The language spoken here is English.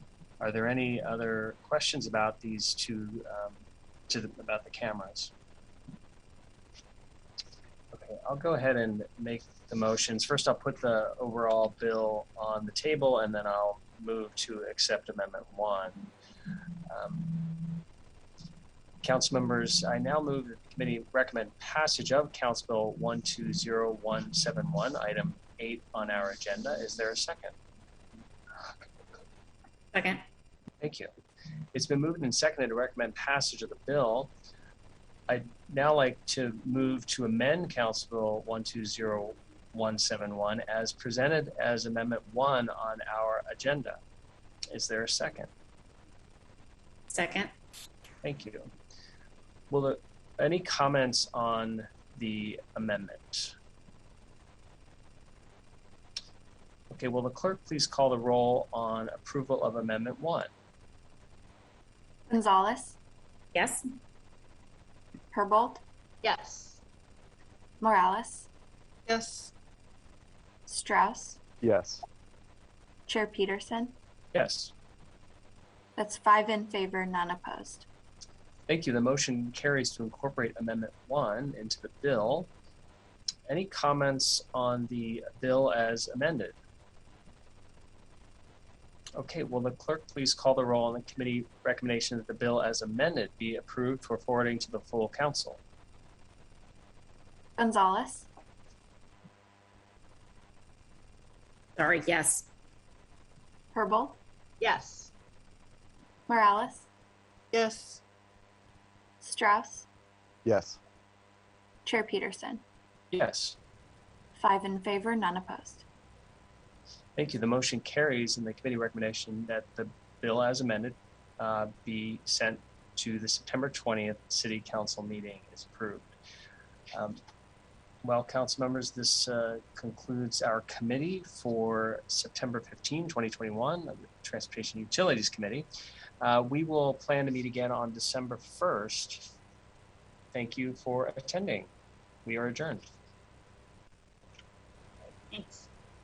are there any other questions about these two, um, to the, about the cameras? Okay, I'll go ahead and make the motions. First, I'll put the overall bill on the table and then I'll move to accept amendment one. Um, Council members, I now move that the committee recommend passage of Council Bill 120171, item eight on our agenda. Is there a second? Second. Thank you. It's been moved and seconded to recommend passage of the bill. I'd now like to move to amend Council Bill 120171 as presented as Amendment 1 on our agenda. Is there a second? Second. Thank you. Will there, any comments on the amendment? Okay, will the clerk please call the roll on approval of Amendment One? Gonzalez, Yes. Herbold, Yes. Morales, Yes. Strauss, Yes. Chair Peterson. Yes, That's five in favor, none opposed. thank you. The motion carries to incorporate Amendment One into the bill. Any comments on the bill as amended? Okay, will the clerk please call the roll on the committee recommendation that the bill as amended be approved for forwarding to the full council? Gonzalez, Sorry, yes. Herbold, Yes. Morales, Yes. Strauss, Yes. Chair Peterson. Yes, Five in favor, none opposed. thank you. The motion carries and the committee recommendation that the bill as amended uh, be sent to the September 20th city council meeting is approved. Um, Well, council members, this uh, concludes our committee for September 15, 2021, the Transportation Utilities Committee. Uh, We will plan to meet again on December 1st. Thank you for attending. We are adjourned. Thanks.